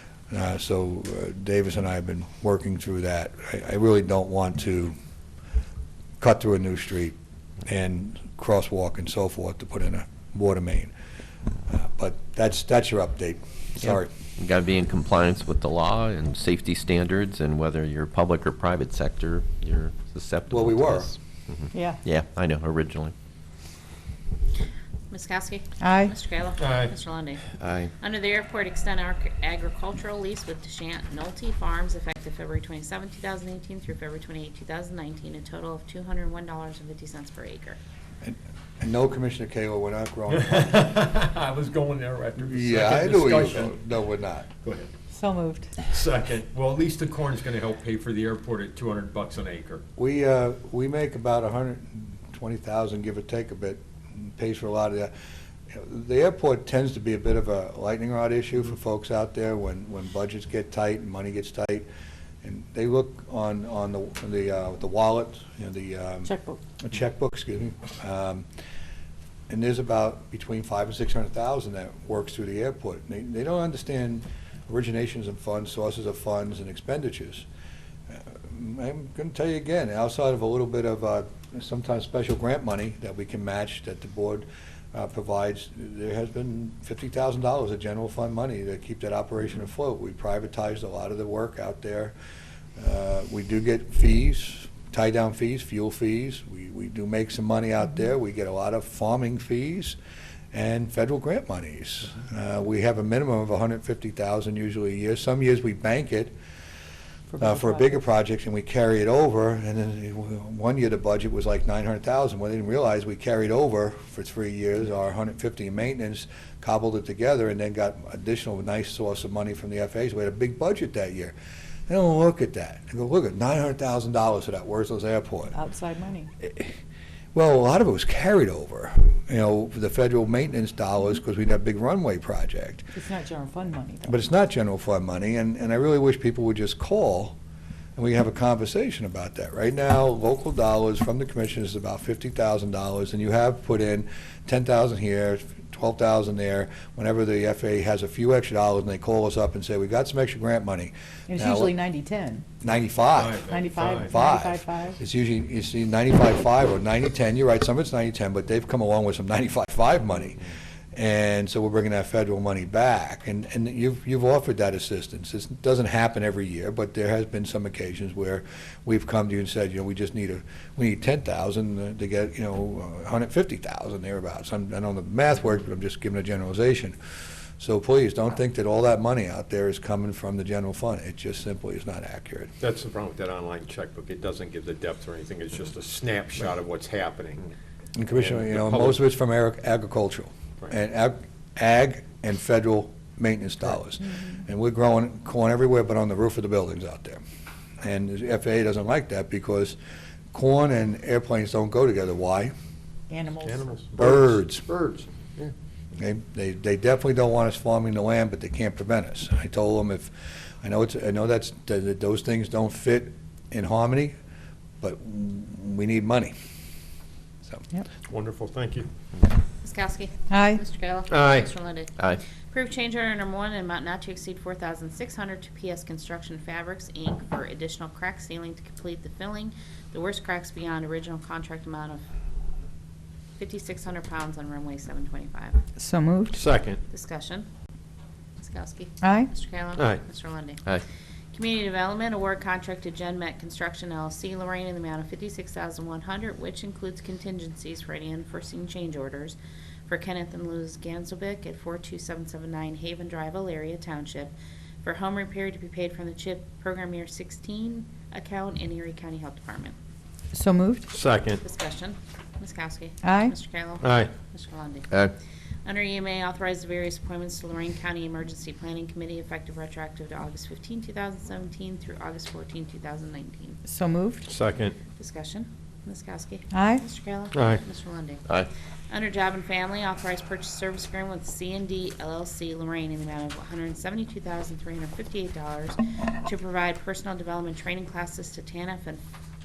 uh, so uh, Davis and I have been working through that. I- I really don't want to cut through a new street and crosswalk and so forth to put in a water main. Uh, But that's, that's your update. Sorry. You got to be in compliance with the law and safety standards, and whether you're public or private sector, you're susceptible. Well, we to were. this. Yeah. Yeah, I know, originally. Ms. Kowski? Aye. Mr. Kayla? Aye. Mr. Lundy. Aye. Under the airport, extend our agricultural lease with Deshant Nolte Farms effective February 27, 2018 through February 28, 2019, a total of $201.50 per acre. And and no, Commissioner Kayla, we're not growing. I was going there after the Yeah, I second know you, discussion. no, we're not. Go ahead. So moved. Uh, Second, well, at least the corn's gonna help pay for the airport at two hundred bucks an acre. We, uh, we make about a hundred and twenty thousand, give or take a bit, and pays for a lot of that. The airport tends to be a bit of a lightning rod issue for folks out there when, when budgets get tight and money gets tight. And they look on, on the, the, uh, the wallet, you know, the, um, Checkbook. a checkbook, excuse me. Um, And there's about between five and six hundred thousand that works through the airport. And They, they don't understand originations of funds, sources of funds, and expenditures. Uh, I'm gonna tell you again, outside of a little bit of, uh, sometimes special grant money that we can match, that the board, uh, provides, there has been fifty thousand dollars of general fund money to keep that operation afloat. We privatized a lot of the work out there. Uh, We do get fees, tie-down fees, fuel fees. We, we do make some money out there. We get a lot of farming fees and federal grant monies. Uh, We have a minimum of 150,000 usually a year. Some years we bank it uh, for a bigger project and we carry it over. And then uh, one year the budget was like 900,000. Well, they didn't realize we carried over for three years our 150 in maintenance, cobbled it together, and then got additional nice source of money from the FAs. We had a big budget that year. They don't look at that. They go, look at nine hundred thousand dollars for that worthless airport. Outside money. Well, a lot of it was carried over, you know, for the federal maintenance dollars because we had a big runway project. It's not general fund money, though. But it's not general fund money, and, and I really wish people would just call and we have a conversation about that. Right now, local dollars from the commission is about fifty thousand dollars, and you have put in ten thousand here, twelve thousand there. Whenever the FAA has a few extra dollars and they call us up and say, we got some extra grant money, And It's Now, usually 90-10, ninety-five. Five. 95, Five. 95-5. It's usually, you see 95.5 or 90.10, you're right, some of it's 90.10, but they've come along with some 95.5 money. And so we're bringing that federal money back, and, and you've, you've offered that assistance. This doesn't happen every year, but there has been some occasions where we've come to you and said, you know, we just need a, we need 10,000 to get, you know, 150,000 thereabouts. I'm, I don't know the math works, but I'm just giving a generalization. So please, don't think that all that money out there is coming from the general fund. It just simply is not accurate. That's the problem with that online checkbook. It doesn't give the depth or anything. It's just a snapshot of what's happening. And Commissioner, And you the know, public- most of it's from ag- agricultural, Right. and ag- ag and federal maintenance dollars. And we're growing corn everywhere but on the roof of the buildings out there. And the FAA doesn't like that because corn and airplanes don't go together. Why? Animals. Animals. Birds. Birds. They, they they definitely don't want us farming the land, but they can't prevent us. I told them if, I know it's, I know that's, that that those things don't fit in harmony, but we need money. So, Wonderful, thank you. Ms. Kowski? Aye. Mr. Kayla? Aye. Mr. Lundey. Aye. Approve change order number one in an amount not to exceed 4600 to PS Construction Fabrics, Inc. for additional crack sealing to complete the filling. The worst cracks beyond original contract amount of 5,600 pounds on runway 725. So moved. Second. Discussion. Ms. Kowski? Aye. Mr. Kayla? Aye. Mr. Lundey? Aye. Community Development Award Contract to Gen Met Construction LLC Lorraine in the amount of 56100 which includes contingencies for any unforeseen change orders for Kenneth and Luz Ganzelbeck at 42779 Haven Drive, Elaria Township, for home repair to be paid from the CHIP Program Year 16 account in Erie County Health Department. So moved. Second. Discussion. Ms. Kowski? Aye. Mr. Kayla? Aye. Mr. Lundey? Aye. Under EMA, authorize the various appointments to Lorraine County Emergency Planning Committee effective retroactive to August 15, 2017 through August 14, 2019. So moved. Second. Discussion. Ms. Kowski. Aye. Mr. Kayla. Aye. Mr. Lundey. Aye. Under Job and Family, authorize purchase service agreement with c and D LLC Lorraine in the amount of $172,358 to provide personal development training classes to TANF and